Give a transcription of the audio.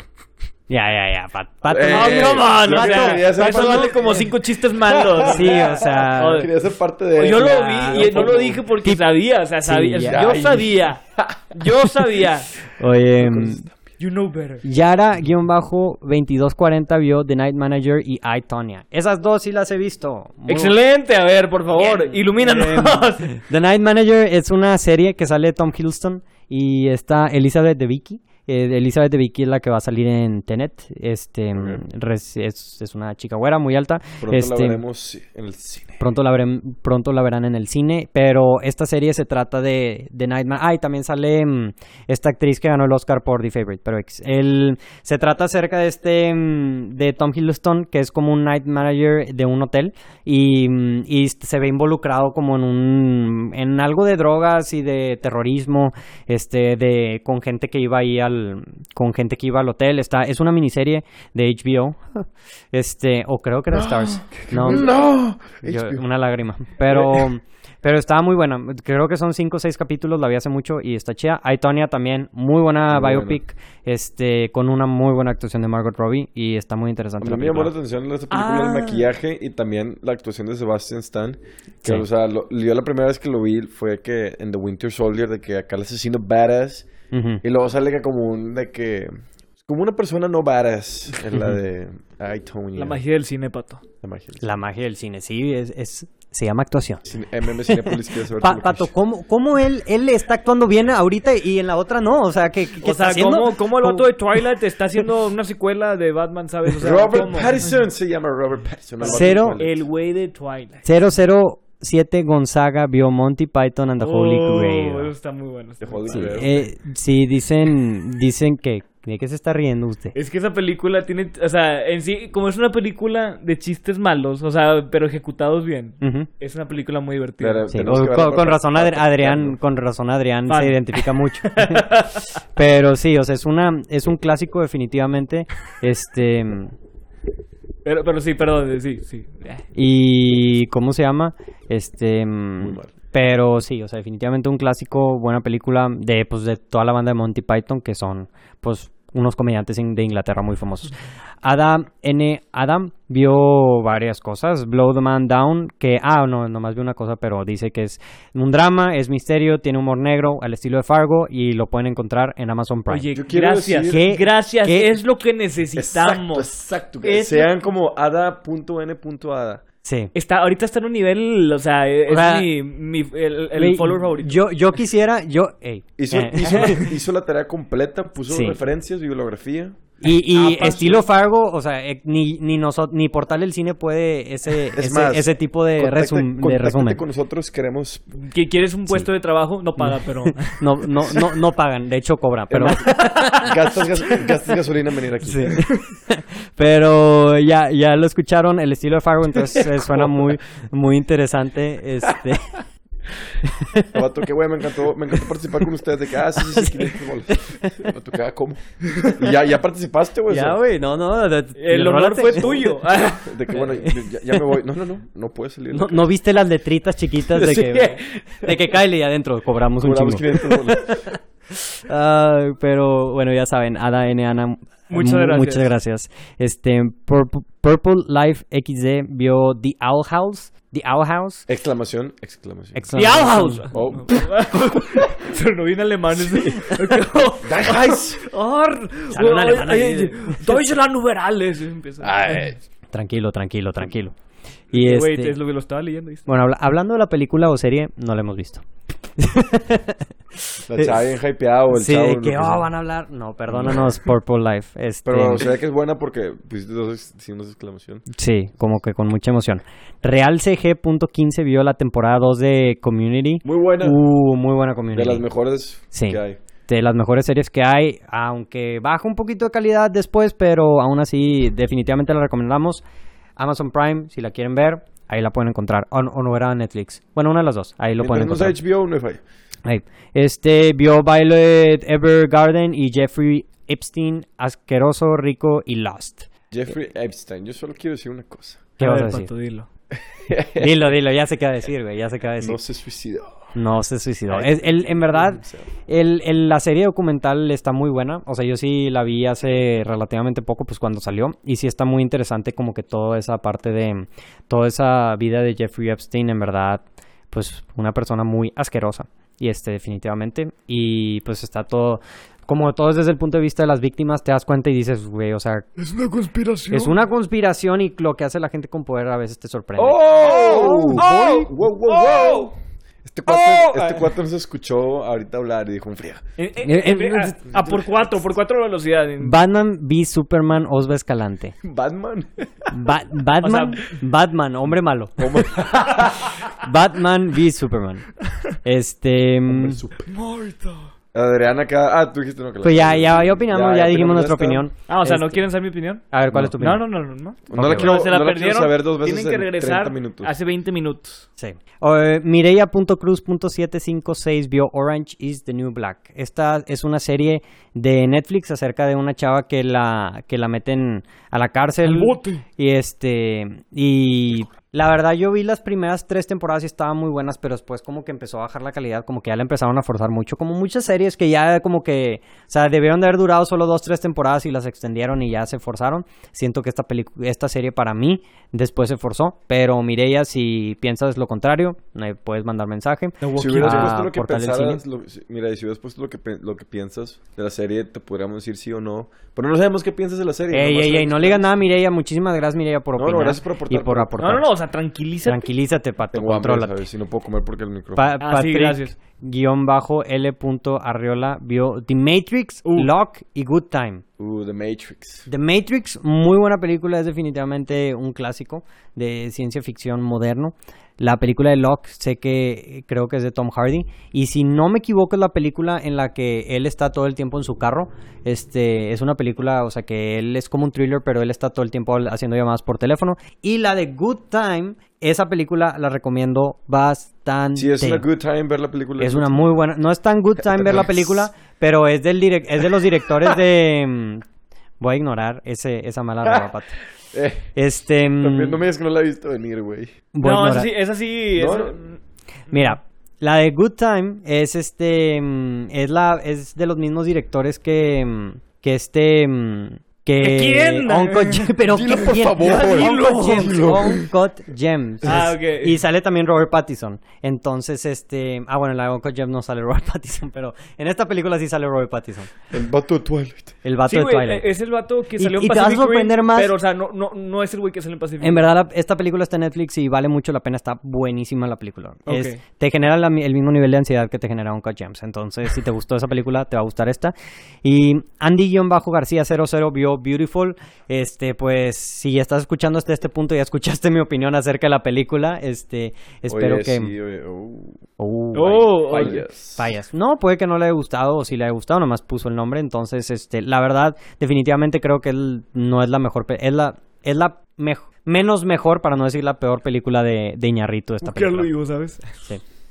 ya, ya, ya. Pat, Pato, Eh, no, eh, no, no, yo no, creo no. que ya se Pato, pasó. dale como cinco chistes malos. Sí, o sea. Joder. Quería ser parte de Yo eso. lo Ya, vi y no como- lo dije porque sabía, o sea, sabía. ya. yo Ay. sabía. Yo sabía. Oye. mm, You know better. Yara-2240 vio The Night Manager y I, Tonya. Esas dos sí las he visto. Muy- Excelente, a ver, por favor, ilumínanos. The Night Manager es una serie que sale Tom Hiddleston y está Elizabeth de Vicky. Eh, Elizabeth de Vicky es la que va a salir en Tenet. Este Ok. res- es, es una chica güera muy alta. Pronto Este, la veremos en el cine. Pronto la, verem- pronto la verán en el cine, pero esta serie se trata de, de Nightman. Ah, y también sale mm, esta actriz que ganó el Oscar por The Favorite, pero ex- el- se trata acerca de este, mm, de Tom Hiddleston, que es como un night manager de un hotel y, mm, y se ve involucrado como en un, en algo de drogas y de terrorismo, este, de, con gente que iba ahí al, con gente que iba al hotel. Está, es una miniserie de HBO, este, o creo que era Stars. No, Mm. ¡No! yo- HBO. una lágrima. Pero, pero estaba muy buena. Creo que son cinco o seis capítulos, la vi hace mucho y está chida. Ay, Tonya también, muy buena Muy biopic, este, con una muy buena actuación de Margot Robbie y está muy A interesante. mí la me llamó la película. atención esta película Ah. el maquillaje y también la actuación de Sebastian Stan. Que, Sí. o sea, lo- yo la primera vez que lo vi fue que en The Winter Soldier, de que acá el asesino badass. Ujú. Y luego sale que como un, de que... Como una persona no badass. Es la de... Ay, Tony. La magia del cine, pato. La magia. La magia del cine, sí, es, es- se llama actuación. Cine- MM Cinepolis, quiero saber Pa- tu Pato, locación. ¿cómo, cómo él, él está actuando bien ahorita y en la otra no? O sea, ¿qué, qué- qué O está sea, haciendo? ¿cómo, cómo el vato de Twilight está haciendo una secuela de Batman, sabes? O sea, Robert ¿cómo? Pattinson se llama Robert Pattinson. no el Cero. vato de El güey de Twilight. 007 Gonzaga vio Monty Python and the Holy Oh, Grail. Eso está muy bueno. está The muy Holy Sí, padre. Grail. eh, sí, dicen, dicen que... ¿De qué se está riendo usted? Es que esa película tiene, o sea, en sí, como es una película de chistes malos, o sea, pero ejecutados bien, Ujú. es una película muy divertida. Claro. Sí, Tenemos o- que con, verla con para- razón para Adri- Adrián, tocarlo. con razón Adrián Fan. se identifica mucho. Pero sí, o sea, es una es un clásico definitivamente. Este Pero, pero sí, perdón, sí, sí. y ¿cómo se llama? Este mal. pero sí, o sea, definitivamente un clásico, buena película de pues de toda la banda de Monty Python que son pues unos comediantes in- de Inglaterra muy famosos. Adam N. Adam vio varias cosas. Blow the Man Down, que, ah, no, nomás vio una cosa, pero dice que es un drama, es misterio, tiene humor negro, al estilo de Fargo, y lo pueden encontrar en Amazon Prime. Oye, Yo quiero gracias, decir- ¿Qué- gracias, qué- es lo que Exacto, necesitamos. exacto. Que Es- sean como ada.n.ada. sí. Está, ahorita está en un nivel, o sea, e-, es O sea, mi, mi- el, el Güey, follower favorito. Yo, yo quisiera, yo, ey, Hizo, eh, hizo la, hizo la tarea completa, puso Sí. referencias, bibliografía. Y, y Ah, pasó. estilo Fargo, o sea, eh, ni, ni, noso- ni Portal del Cine puede ese, ese, más, ese tipo de, Contacte- resum- de contáctate resumen. con nosotros, queremos... Que quieres un puesto de trabajo, no paga, pero. No, no, no, no pagan, de hecho cobran, pero... gastas, gas- gastas gasolina en venir aquí. Sí. Pero ya, ya lo escucharon, el estilo de Fargo, entonces eh, suena muy, muy interesante. Este, Vato, que güey, me encantó, me encantó participar con ustedes. De que, ah, sí, sí, sí, 500 bolas. Vato, que, ah, ¿cómo? Y ya, ya participaste, güey. o ya, sea, güey, no, no. de- de- El honor rólate. fue tuyo. De que, bueno, ya, ya me voy. No, no, no, no puedes salir. No, no viste las letritas chiquitas de Sí. que, de que Kylie adentro, cobramos un Cobramos chingo. 500 bolas. Ah, pero bueno, ya saben, Ada N. Ana. Muchas mu- gracias. Muchas gracias. Este, Purp- Purple Life XD vio The Owl House. The Owl House. Exclamación, exclamación. ¡The Excellent. Owl House! Oh. Pero no viene alemán. ese. Dein Heiß. Or- Sale un alemán Ay, ahí. ay, Deutschland Uberales. Empieza. Ay, Eh, Tranquilo, tranquilo, tranquilo. Y Güey, este- es lo que lo estaba leyendo. ¿viste? Bueno, habla- hablando de la película o serie, no la hemos visto. la chava bien hypeado, el sí, chavo. de lo que, sea. oh, van a hablar. No, perdónanos, Purple Life. Este, Pero o sea que es buena porque pusiste dos, ex- sí, dos exclamación. Sí, como que con mucha emoción. Real CG.15 vio la temporada 2 de Community. Muy buena. Uh, muy buena Community. de las mejores Sí. que hay. de las mejores series que hay, aunque baja un poquito de calidad después, pero aún así definitivamente la recomendamos. Amazon Prime, si la quieren ver, ahí la pueden encontrar. O, o no era Netflix. Bueno, una de las dos, ahí lo pueden Mientras no sea encontrar. HBO, no hay falla. Ahí. Este vio Violet Evergarden y Jeffrey Epstein, Asqueroso, Rico y Lost. Jeffrey Epstein, yo solo quiero decir una cosa. ¿Qué A vas a ver, decir? Pato, dilo. Dilo, dilo, ya sé qué va a decir, güey, ya sé qué va a decir. No se suicidó. No se suicidó. Es- el- en verdad, el, el- la serie documental está muy buena. O sea, yo sí la vi hace relativamente poco, pues cuando salió. Y sí está muy interesante como que toda esa parte de... Toda esa vida de Jeffrey Epstein, en verdad, pues una persona muy asquerosa. Y este, definitivamente. Y pues está todo... Como todo es desde el punto de vista de las víctimas, te das cuenta y dices, güey, o sea, Es una conspiración. es una conspiración y lo que hace la gente con poder a veces te sorprende. ¡Oh! ¡Oh! ¡Wow, wow, wow! ¡Oh! Este cuate, ¡Oh! este cuate nos escuchó ahorita hablar y dijo un fría. Eh, eh, Eh, eh, eh, a, a por cuatro, por cuatro velocidad. en- Batman v Superman Osva Escalante. Batman. Ba- Batman, O Batman, hombre malo. Batman v Superman. Este. mm, Muerto. Adriana acá. Ah, tú dijiste no que la- Pues ya, ya, ya opinamos, ya, dijimos nuestra esta. opinión. Ah, o sea, ¿no Este, quieren saber mi opinión? A ver, ¿cuál No. es tu No, opinión? no, no, no. no. No la Ok, quiero, Pero se la no la quiero perdieron. saber dos veces Tienen que en regresar 30 minutos. hace 20 minutos. Sí. Eh, Mireia.cruz.756 vio Orange is the New Black. Esta es una serie de Netflix acerca de una chava que la, que la meten a la cárcel. Al bote. Y este. Y. La verdad, yo vi las primeras tres temporadas y estaban muy buenas, pero después como que empezó a bajar la calidad, como que ya la empezaron a forzar mucho, como muchas series que ya como que, o sea, debieron de haber durado solo dos, tres temporadas y las extendieron y ya se forzaron. Siento que esta película, esta serie para mí después se forzó, pero Mireya, si piensas lo contrario, me puedes mandar mensaje. Si hubieras Ah, puesto lo que Portal del pensaras, lo- si- mira, y si hubieras puesto lo que, pe- lo que piensas de la serie, te podríamos decir sí o no. Pero no sabemos qué piensas de la serie. Ey, nomás ey, ey, sabemos no que- le digas nada a Mireia, muchísimas gracias Mireia por No, no, opinar gracias por aportar, y por por- aportar. No, no, no, o sea, tranquilízate. Tranquilízate, Pato, Tengo hambre, contrólate. ¿sabes? Si no puedo comer porque el micrófono. Pa- Ah, sí, Patrick gracias. guión bajo L punto Arriola vio The Matrix, Uh. Lock y Good Time. Uh, The Matrix. The Matrix, muy buena película, es definitivamente un clásico de ciencia ficción moderno. La película de Locke, sé que eh, creo que es de Tom Hardy. Y si no me equivoco, es la película en la que él está todo el tiempo en su carro. Este es una película, o sea, que él es como un thriller, pero él está todo el tiempo haciendo llamadas por teléfono. Y la de Good Time, esa película la recomiendo bastante. Sí, es una good time ver la película. Mm, Es una muy buena. No es tan good time ver la película, pero es del direc- es de los directores de. mm, Voy a ignorar ese, esa mala ropa. Pato. Eh, Este. mm, también no me digas que no la he visto venir, güey. voy a no, esa ignorar. sí, esa sí. No, esa- no. Mira, la de Good Time es este. mm, Es la. Es de los mismos directores que. mm, que este. mm, que quién? Eh, Uncut Gem- pero Dilo, que por quién. favor. Uncut Gems, Dilo. Uncut Gems. Ah, Es- ok. Y sale también Robert Pattinson. Entonces, este, ah bueno, en la de Uncut Gems no sale Robert Pattinson, pero en esta película sí sale Robert Pattinson, El vato de Twilight. el vato Sí, de güey, eh, Twilight. es el vato que Y- salió en y te vas a Pacific Rim, sorprender más- Pero, o sea, no, no, no es el güey que salió en Pacific En verdad, la- esta película está en Netflix y vale mucho la pena. Está buenísima la película. Ok. Es- te genera la mi- el mismo nivel de ansiedad que te genera Uncut Gems. Entonces, si te gustó esa película, te va a gustar esta. Y Andy-García00 vio Beautiful. Este, pues, si estás escuchando hasta este punto, ya escuchaste mi opinión acerca de la película. Este, espero Oye, que... sí, oye, oh. Oh, Oh, oye. Fallas. Fallas. No, puede que no le haya gustado o si le haya gustado, nomás puso el nombre. Entonces, este, la verdad, definitivamente creo que él no es la mejor, pe- es la, es la mej- menos mejor, para no decir la peor película de, de Iñarrito esta ¿Qué lo película. digo, sabes? Sí.